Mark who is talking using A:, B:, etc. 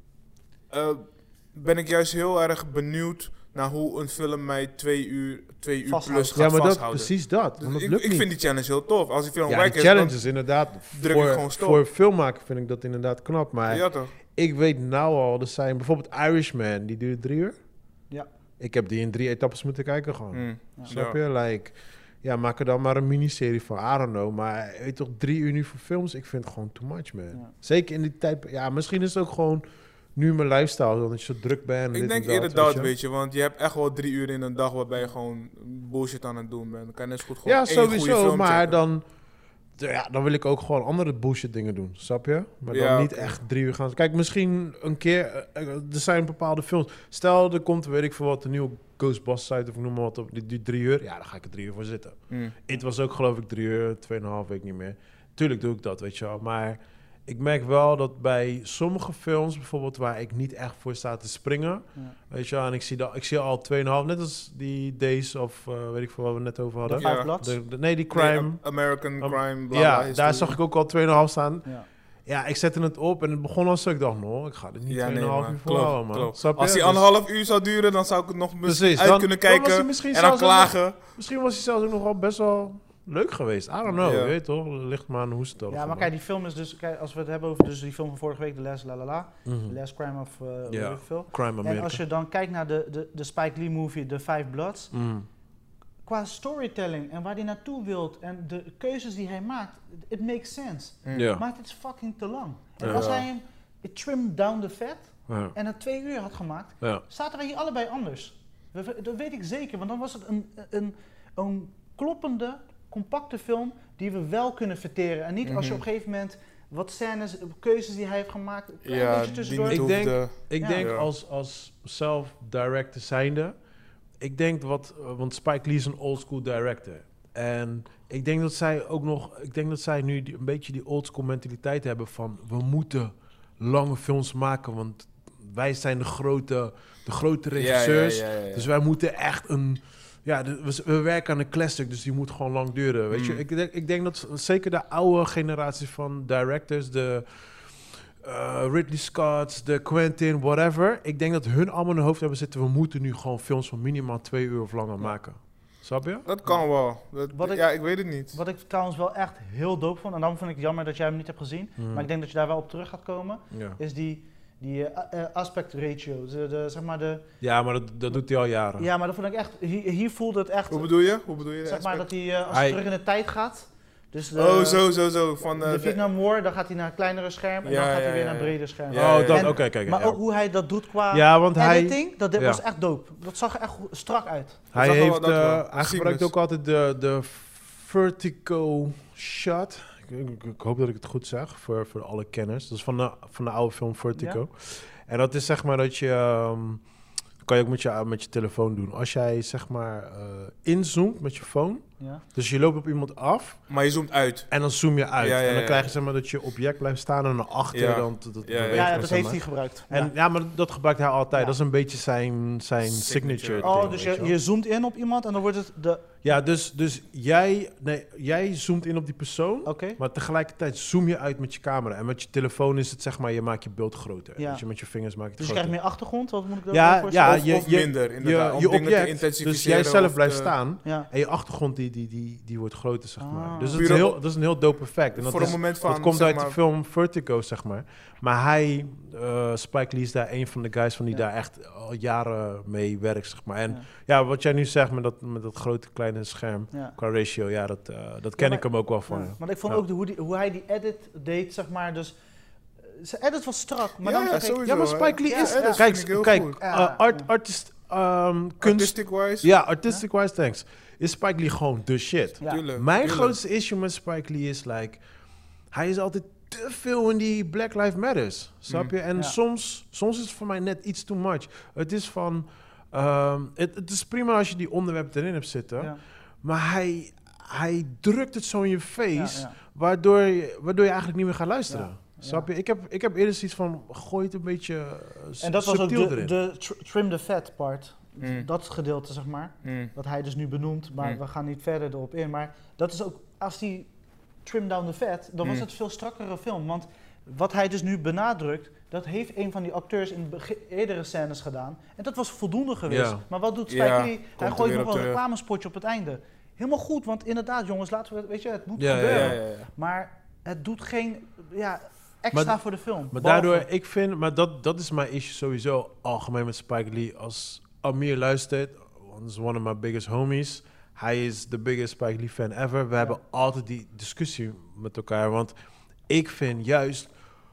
A: Eh, ben ik juist heel erg benieuwd naar hoe een film mij twee uur, twee uur
B: Vasthoudt.
A: plus gaat
C: Ja, maar dat,
A: vasthouden. Dus
C: precies dat. Want dat
A: ik,
C: lukt
A: ik
C: niet.
A: vind die challenge heel tof. Als die film
C: ja,
A: wijk
C: die
A: is, dan-
C: challenge is inderdaad...
A: druk ik
C: Voor,
A: gewoon stop.
C: voor filmmaker vind ik dat inderdaad knap. Maar
A: Ja toch?
C: ik weet nou al, er zijn bijvoorbeeld Irishman, die duurt drie uur.
B: Ja.
C: Ik heb die in drie etappes moeten kijken gewoon.
A: Hmm.
B: Ja.
C: Snap je? Like, ja, maak er dan maar een miniserie van. I don't know. Maar weet je toch, drie uur nu voor films, ik vind het gewoon too much, man.
B: Ja.
C: Zeker in die tijd. Ja, misschien is het ook gewoon nu mijn lifestyle, omdat je zo druk bent. en dit
A: Ik denk
C: en dat,
A: eerder dat,
C: je.
A: weet je, want je hebt echt wel drie uur in een dag waarbij je gewoon bullshit aan het doen bent. Dan kan je net zo goed gewoon
C: Ja,
A: één goede
C: sowieso.
A: film
C: Maar
A: checken.
C: dan, ja, dan wil ik ook gewoon andere bullshit dingen doen, snap je? Maar dan
A: Ja,
C: niet
A: oké.
C: echt drie uur gaan. Kijk, misschien een keer. eh, eh, Er zijn bepaalde films. Stel, er komt, weet ik veel wat, een nieuwe Ghostbusters uit of noem maar wat. op, Die duurt drie uur. Ja, daar ga ik er drie uur voor zitten.
A: Hmm.
C: Het was ook geloof ik drie uur, tweeënhalf week niet meer. Tuurlijk doe ik dat, weet je wel. Maar ik merk wel dat bij sommige films, bijvoorbeeld waar ik niet echt voor sta te springen,
B: Ja.
C: weet je wel, en ik zie, dat, ik zie al tweeënhalf, net als die Days of eh, weet ik veel waar we het net over hadden.
B: De Five
A: Ja.
B: Bloods.
C: De- de- nee, die
A: Nee,
C: Crime.
A: A- American
C: Am-
A: Crime, bla bla,
C: ja,
A: is
C: daar
A: die-
C: zag ik ook al 2,5 staan.
B: Ja.
C: Ja, ik zette het op en het begon al zo. Ik dacht, no, ik ga dit niet
A: Ja,
C: 2,5
A: nee, maar
C: uur
A: klopt,
C: volhouden, man.
A: klopt.
C: Snap je?
A: Als die
C: Dus-
A: anderhalf uur zou duren, dan zou ik het nog misschien
C: Precies,
A: uit
C: dan-
A: kunnen
C: dan was die
A: kijken
C: misschien
A: en dan
C: zelfs nog-
A: klagen.
C: Misschien was hij zelfs ook nog wel best wel leuk geweest. I don't know,
A: Ja.
C: je weet toch? Ligt maar aan hoe ze het
B: Ja, maar kijk, die film is dus, kijk, als we het hebben over dus die film van vorige week, The Last La La La, The Last Crime of eh weet
C: Ja.
B: ik veel.
C: Mhm. Crime America.
B: En als je dan kijkt naar de, de, de Spike Lee movie, The Five Bloods,
C: Mm.
B: qua storytelling en waar hij naartoe wilt en de keuzes die hij maakt, it makes sense.
C: Ja.
B: Maar het is fucking te lang. En
C: Ja.
B: als hij hem trimmed down the fat
C: Ja.
B: en het twee uur had gemaakt,
C: Ja.
B: zaten wij hier allebei anders. We- we- Dat weet ik zeker, want dan was het een, een, een kloppende, compacte film die we wel kunnen verteren. En niet als
A: Mhm.
B: je op een gegeven moment wat scènes, keuzes die hij heeft gemaakt, een klein
A: Ja,
B: beetje
A: die
B: tussendoor.
A: niet
C: Ik
A: hoefde.
C: denk- Ik
B: Ja.
C: denk
A: Ja.
C: als, als zelf-director zijnde, ik denk wat, eh, want Spike Lee is een oldschool director. En ik denk dat zij ook nog, ik denk dat zij nu die- een beetje die oldschool mentaliteit hebben van we moeten lange films maken, want wij zijn de grote, de grote
A: Ja, ja,
C: regisseurs.
A: ja, ja, ja.
C: Dus wij moeten echt een. Ja, de- we, we werken aan een classic, dus die moet gewoon lang duren. Weet je,
A: Mm.
C: ik denk, ik denk dat zeker de oude generatie van directors, de eh, Ridley Scott, de Quentin, whatever. Ik denk dat hun allemaal in hun hoofd hebben zitten. We moeten nu gewoon films van minimaal twee uur of langer maken. Snap je?
A: Dat kan wel. Dat-
B: Wat ik-
A: ja, ik weet het niet.
B: Wat ik trouwens wel echt heel dope vond, en daarom vind ik het jammer dat jij hem niet hebt gezien,
A: Mhm.
C: Hmm.
B: maar ik denk dat je daar wel op terug gaat komen,
C: Ja,
B: is die, die eh, a- eh, aspect ratio. De, de, zeg maar de,
C: ja maar dat, dat doet hij al jaren.
B: ja, maar dat vond ik echt, hier, hier voelde het echt,
A: Hoe bedoel je? Hoe bedoel je? de
B: zeg maar dat
A: aspect?
B: hij, eh, als
C: Hij-
B: hij terug in de tijd gaat, dus de,
A: Oh, zo, zo, zo. Van, eh,
B: de
A: de-
B: Vietnam War, dan gaat hij naar een kleinere scherm en
A: Ja,
B: dan gaat
A: ja,
B: hij weer
A: ja,
B: naar een
A: ja.
B: breder scherm.
A: Ja,
C: oh, dat,
B: en-
C: oké, kijk.
B: maar
C: ja.
B: ook hoe hij dat doet qua
C: ja, want hij,
B: editing, dat dit
C: ja.
B: was echt dope. Dat zag er echt go- strak uit.
C: Hij,
A: zag wel
C: heeft,
A: dat wel.
C: eh, hij gebruikt
A: Seamless.
C: ook altijd de, de vertical shot. Ik, ik- ik hoop dat ik het goed zeg voor, voor alle kenners. Dat is van de, van de oude film Vertigo. En dat is zeg maar dat je... ehm, kan je ook met je, met je telefoon doen. Als jij zeg maar eh, inzoomt met je phone.
B: Ja.
C: Dus je loopt op iemand af
A: Maar je zoomt uit.
C: en dan zoom je uit.
A: Ja, ja,
C: En dan
A: ja.
C: krijg je zeg maar dat je object blijft staan en naar achter.
A: Ja.
C: Dan, dat, dat
A: Ja, ja.
C: beweegt
B: Ja, ja,
C: en
B: dat
C: zo,
B: heeft
C: maar.
B: hij gebruikt.
C: En ja.
B: Ja.
C: maar dat gebruikt hij altijd.
B: Ja.
C: Dat is een beetje zijn, zijn signature.
A: Signature.
C: ding,
B: Oh, dus
C: weet
B: je,
C: wel.
B: je zoomt in op iemand en dan wordt het de...
C: Ja, dus, dus jij, nee, jij zoomt in op die persoon,
B: Oké. Dus
C: maar tegelijkertijd zoom je uit met je camera. En met je telefoon is het zeg maar, je maakt je beeld groter.
B: Ja.
C: Weet je, met je vingers maak je het
B: Dus je
C: groter.
B: krijgt meer achtergrond, wat moet ik dat
C: Ja,
B: voorstellen?
C: ja,
A: of,
C: je-
A: of
C: je-
A: minder,
C: Je-
A: inderdaad. om
C: je
A: dingen te
C: object, dus
A: intensificeren
C: jij zelf
A: of
C: blijft
A: te-
C: staan
B: Ja.
C: en je achtergrond die die, die, die wordt groter, zeg maar.
B: Ah.
C: Dus dat is,
A: Puur
C: een
A: op-
C: heel, dat is een heel dope effect. En dat,
A: voor
C: is,
A: een moment van.
C: dat komt
A: zeg
C: uit
A: maar,
C: de film Vertigo, zeg maar. Maar hij, eh, Spike Lee, is daar een van de guys van die
B: Ja.
C: daar echt al jaren mee werkt, zeg maar. En
B: Ja.
C: ja, wat jij nu zegt met dat, met dat grote kleine scherm
B: Ja.
C: qua ratio, ja, dat, eh, dat ken
B: maar-
C: ik hem ook wel van.
B: Ja,
C: ja.
B: Maar ik vond
C: Ja.
B: ook de, hoe, die- hoe hij die edit deed, zeg maar. Dus eh, zijn edit was strak, maar
A: ja,
B: dan
A: ja,
B: dacht ik,
A: sowieso,
C: Ja, maar Spike Lee
B: Ja,
C: is...
B: ja, dat
C: kijk,
A: vind ik heel
C: kijk
A: goed.
C: eh,
B: Ja.
C: art, artist, ehm, kunst...
A: Artistic wise.
C: Ja, artistic wise, thanks. Is Spike Lee gewoon de shit.
B: Ja.
A: tuurlijk,
C: Mijn
A: tuurlijk.
C: grootste issue met Spike Lee is, like... Hij is altijd te veel in die Black Lives Matters, snap je? En
B: Ja.
C: soms, soms is het voor mij net iets too much. Het is van... ehm, het, het is prima als je die onderwerpen erin hebt zitten.
B: Ja.
C: Maar hij, hij drukt het zo in je face...
B: Ja, ja.
C: Waardoor, je, waardoor je eigenlijk niet meer gaat luisteren.
B: Ja,
C: Snap je? Ik heb, ik heb eerder zoiets van, gooi het een beetje eh, s-
B: En dat was ook
C: subtiel
B: de,
C: erin.
B: de tr- trim the fat part.
A: Mm,
B: Dat gedeelte, zeg maar.
A: mm.
B: Wat hij dus nu benoemt, maar
C: Hmm.
A: Mm.
B: we gaan niet verder erop in. Maar dat is ook, als die trim down the fat, dan was
A: Mm.
C: Hmm.
B: het een veel strakkere film. Want wat hij dus nu benadrukt, dat heeft een van die acteurs in bege- eerdere scènes gedaan. En dat was voldoende geweest.
C: Ja.
B: Maar wat doet
A: Ja,
B: Spike Lee? Hij
A: er
B: gooit
A: weer
B: nog
A: op
B: wel een
A: terug.
B: reclamespotje op het einde. Helemaal goed, want inderdaad jongens, laten we, weet je, het moet
C: Ja, ja,
A: Ja,
B: gebeuren.
A: ja, ja, ja.
B: Maar het doet geen ja, extra
C: Maar-
B: voor de film.
C: Maar
B: Behalve-
C: daardoor, ik vind, maar dat, dat is mijn issue sowieso algemeen met Spike Lee. Als Amir luistert, want is one of my biggest homies. Hij is de biggest Spike Lee fan ever. We hebben altijd die discussie met elkaar. Want ik vind juist